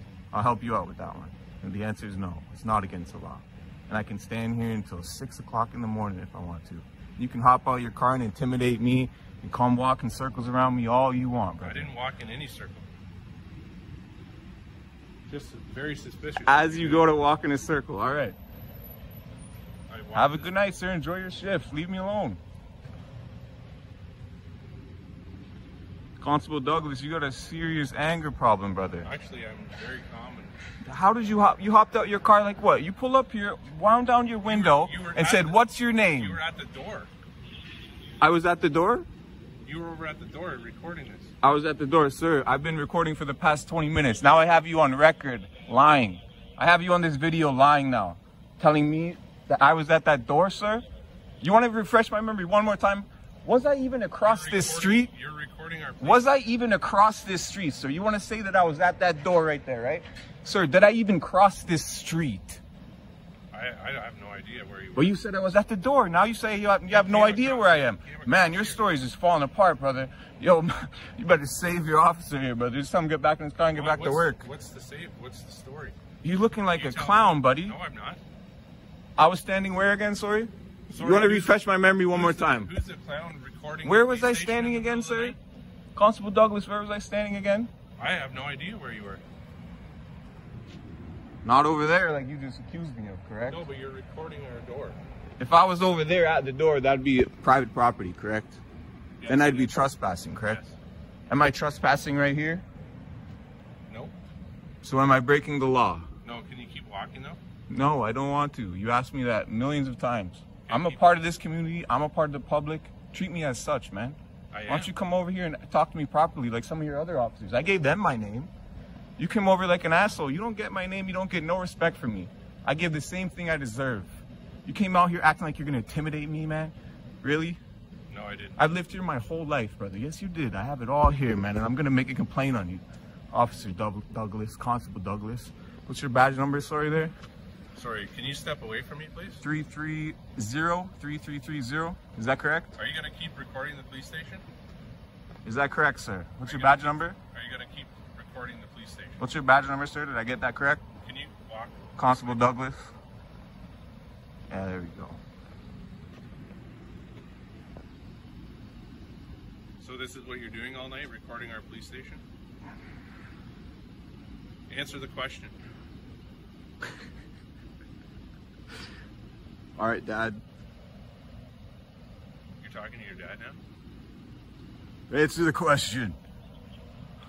I'll help you out with that one. And the answer is no. It's not against the law. And I can stand here until six o'clock in the morning if I want to. You can hop out of your car and intimidate me and come walk in circles around me all you want, bro. I didn't walk in any circle. Just very suspicious. As you go to walk in a circle. All right. Have a good night, sir. Enjoy your shift. Leave me alone. Constable Douglas, you got a serious anger problem, brother. Actually, I'm very calm How did you hop? You hopped out your car like what? You pull up here, wound down your window, you were and said, the- "What's your name?" you name?" were at the door. I was at the door. You were over at the door recording this. I was at the door, sir. I've been recording for the past 20 minutes. Now I have you on record lying. I have you on this video lying now, telling me that I was at that door, sir. You want to refresh my memory one more time? Was I even across this street? You're recording our. Was I even across this street, sir? You want to say that I was at that door right there, right? Sir, did I even cross this street? I I, have no idea where you were. Well, you said I was at the door. Now you say you have, you have no idea where I am. Man, your story's just falling apart, brother. Yo, you better save your officer here, brother. Just tell him get back in his car and get back to work. What's the save? What's the story? You looking like You a clown, me. buddy. No, I'm not. I was standing where again, sorry? Sorry, you want to refresh my memory one more the- time? Who's the clown recording? Where was I standing again, sir? Constable Douglas, where was I standing again? I have no idea where you were. Not over there, like you just accused me of, correct? No, but you're recording our door. If I was over there at the door, that'd be private property, correct? Yes, then I'd be trespassing, correct? Yes. Am I trespassing right here? No. So am I breaking the law? No. Can you keep walking though? No, I don't want to. You asked me that millions of times. I'm a part of this community. I'm a part of the public. Treat me as such, man. Why don't you come over here and talk to me properly like some of your other officers? I gave them my name. You came over like an asshole. You don't get my name. You don't get no respect from me. I give the same thing I deserve. You came out here acting like you're gonna intimidate me, man. Really? No, I didn't. I've lived here my whole life, brother. Yes, you did. I have it all here, man, and I'm gonna make a complaint on you, Officer Doug- Douglas, Constable Douglas. What's your badge number? Sorry, there. Sorry. Can you step away from me, please? Three three zero three three three zero. Is that correct? Are you gonna keep recording the police station? Is that correct, sir? What's Are your you badge number? Are you gonna keep recording the police station? What's your badge number, sir? Did I get that correct? Can you walk? Constable Douglas. Yeah, there we go. So this is what you're doing all night, recording our police station? Answer the question. All right, Dad. You're talking to your dad now? Answer the question.